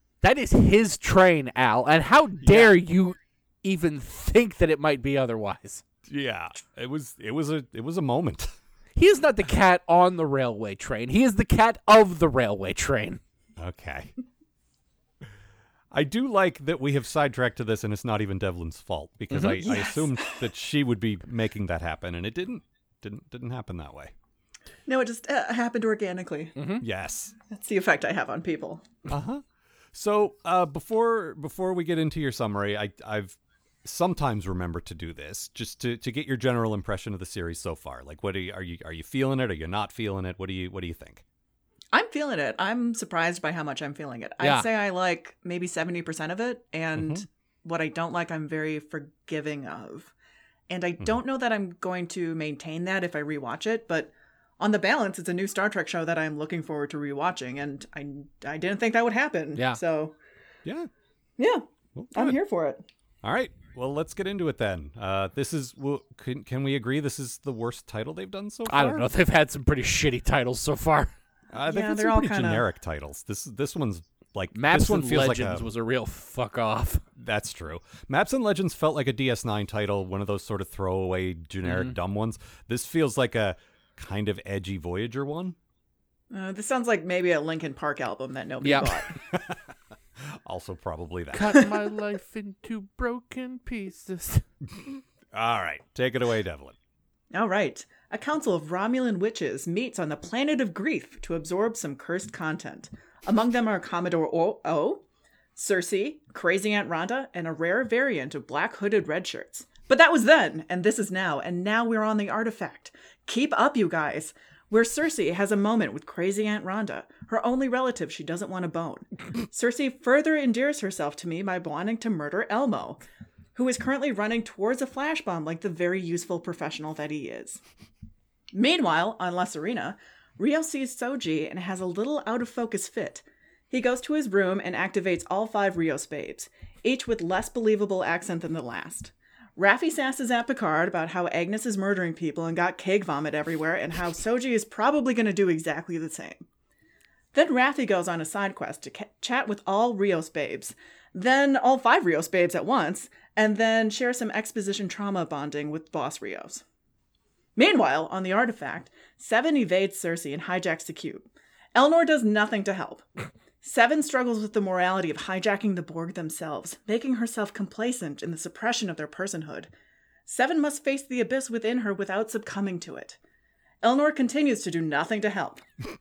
That is his train, Al, and how dare you even think that it might be otherwise? Yeah, it was it was a it was a moment. He is not the cat on the railway train. He is the cat of the railway train. Okay. I do like that we have sidetracked to this, and it's not even Devlin's fault because I, Mm-hmm. I assumed that she would be making that happen, and it didn't didn't didn't happen that way. No, it just uh, happened organically. Mm. Mm-hmm. Yes. That's the effect I have on people. Uh-huh. So uh, before before we get into your summary, I, I've sometimes remember to do this just to, to get your general impression of the series so far. Like, what are you, are you are you feeling it? Are you not feeling it? What do you what do you think? I'm feeling it. I'm surprised by how much I'm feeling it. Yeah. Mm-hmm. I'd say I like maybe 70% of it. And what I don't like, I'm very forgiving of. And I Mm-hmm. don't know that I'm going to maintain that if I rewatch it. But on the balance, it's a new Star Trek show that I'm looking forward to rewatching. And I, I didn't think that would happen. Yeah. So, Yeah. yeah, Well, I'm good. here for it. All right. Well, let's get into it then. Uh, this is well, can can we agree this is the worst title they've done so far? I don't know. They've had some pretty shitty titles so far. I think Yeah, it's they're some all pretty kinda- generic titles. This this one's like Maps this one and feels Legends like a, was a real fuck off. That's true. Maps and Legends felt like a DS9 title, one of those sort of throwaway, Mm-hmm. generic, dumb ones. This feels like a kind of edgy Voyager one. Uh, this sounds like maybe a Linkin Park album that nobody Yeah. bought. Also, probably that. Cut my life into broken pieces. All right, take it away, Devlin. All right. A council of Romulan witches meets on the planet of grief to absorb some cursed content. Among them are Commodore O, o Cersei, Crazy Aunt Rhonda, and a rare variant of black hooded red shirts. But that was then, and this is now, and now we're on the artifact. Keep up, you guys. where Cersei has a moment with crazy Aunt Rhonda, her only relative she doesn't want to bone. Cersei further endears herself to me by wanting to murder Elmo, who is currently running towards a flash bomb like the very useful professional that he is. Meanwhile, on La Serena, Rio sees Soji and has a little out of focus fit. He goes to his room and activates all five Rio spades, each with less believable accent than the last. Raffi sasses at Picard about how Agnes is murdering people and got keg vomit everywhere, and how Soji is probably going to do exactly the same. Then Raffi goes on a side quest to ca- chat with all Rios babes, then all five Rios babes at once, and then share some exposition trauma bonding with Boss Rios. Meanwhile, on the artifact, Seven evades Cersei and hijacks the cube. Elnor does nothing to help. Seven struggles with the morality of hijacking the Borg themselves, making herself complacent in the suppression of their personhood. Seven must face the abyss within her without succumbing to it. Elnor continues to do nothing to help.